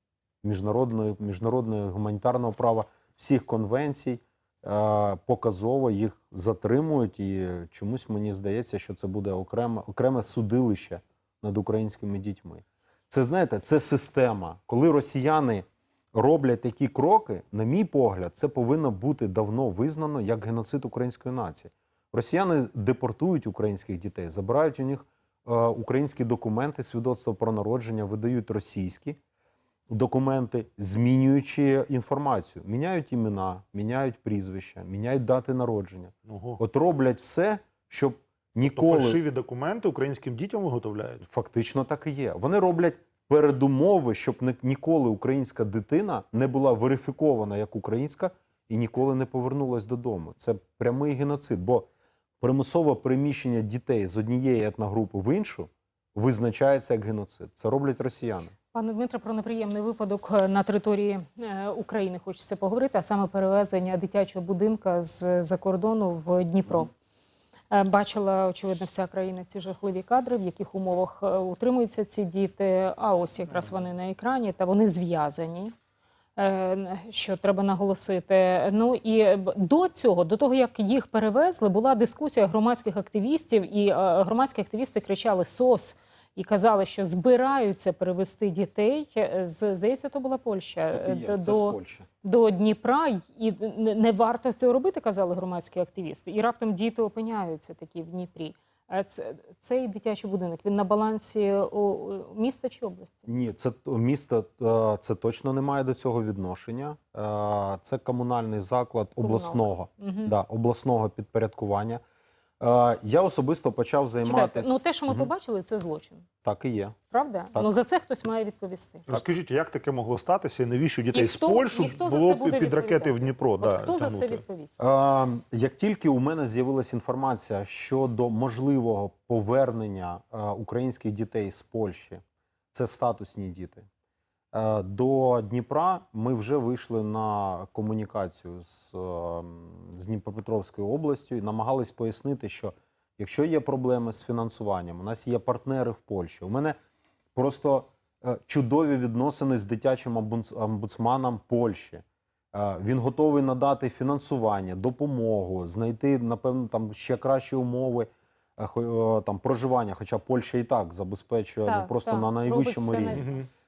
міжнародної, міжнародного гуманітарного права всіх конвенцій е, показово їх затримують. І чомусь мені здається, що це буде окреме, окреме судилище над українськими дітьми. Це знаєте, це система. Коли росіяни роблять такі кроки, на мій погляд, це повинно бути давно визнано як геноцид української нації. Росіяни депортують українських дітей, забирають у них е, українські документи, свідоцтво про народження, видають російські документи, змінюючи інформацію. Міняють імена, міняють прізвища, міняють дати народження. Ого. От роблять все, щоб То ніколи фальшиві документи українським дітям виготовляють. Фактично так і є. Вони роблять передумови, щоб ніколи українська дитина не була верифікована як українська і ніколи не повернулась додому. Це прямий геноцид, бо примусове переміщення дітей з однієї етногрупи в іншу визначається як геноцид. Це роблять росіяни. Пане Дмитре, про неприємний випадок е, на території е, України хочеться поговорити, а саме перевезення дитячого будинка з-за кордону в Дніпро. Е, Бачила, очевидно, вся країна ці жахливі кадри, в яких умовах е, утримуються ці діти. А ось якраз вони на екрані, та вони зв'язані. Е, Що треба наголосити. Ну і до цього, до того як їх перевезли, була дискусія громадських активістів, і громадські активісти кричали СОС і казали, що збираються перевести дітей е, з здається, то була Польща е, до, до, до Дніпра, і не, варто цього робити, казали громадські активісти. І раптом діти опиняються такі в Дніпрі. Е, Це, цей дитячий будинок він на балансі міста чи області? Ні, це місто це точно не має до цього відношення. Це комунальний заклад обласного, Мгм. да, обласного підпорядкування. Е, Я особисто почав Чекайте, займатися. ну те, що ми Мгм. побачили, це злочин. Так і є. Правда? Так. Ну за це хтось має відповісти. Розкажіть, як таке могло статися, і навіщо дітей І з хто- Польщі і хто за було під ракети в? Дніпро? От да, хто за це відповість? Е, Як тільки у мене з'явилася інформація щодо можливого повернення е, українських дітей з Польщі, це статусні діти. Е, До Дніпра ми вже вийшли на комунікацію з, е, з Дніпропетровською областю і намагались пояснити, що якщо є проблеми з фінансуванням, у нас є партнери в Польщі. У мене просто е, чудові відносини з дитячим омбудс- омбудсманом Польщі. Він готовий надати фінансування, допомогу, знайти, напевно, там ще кращі умови хо- там, проживання, хоча Польща і так забезпечує ну, просто так, на найвищому рівні.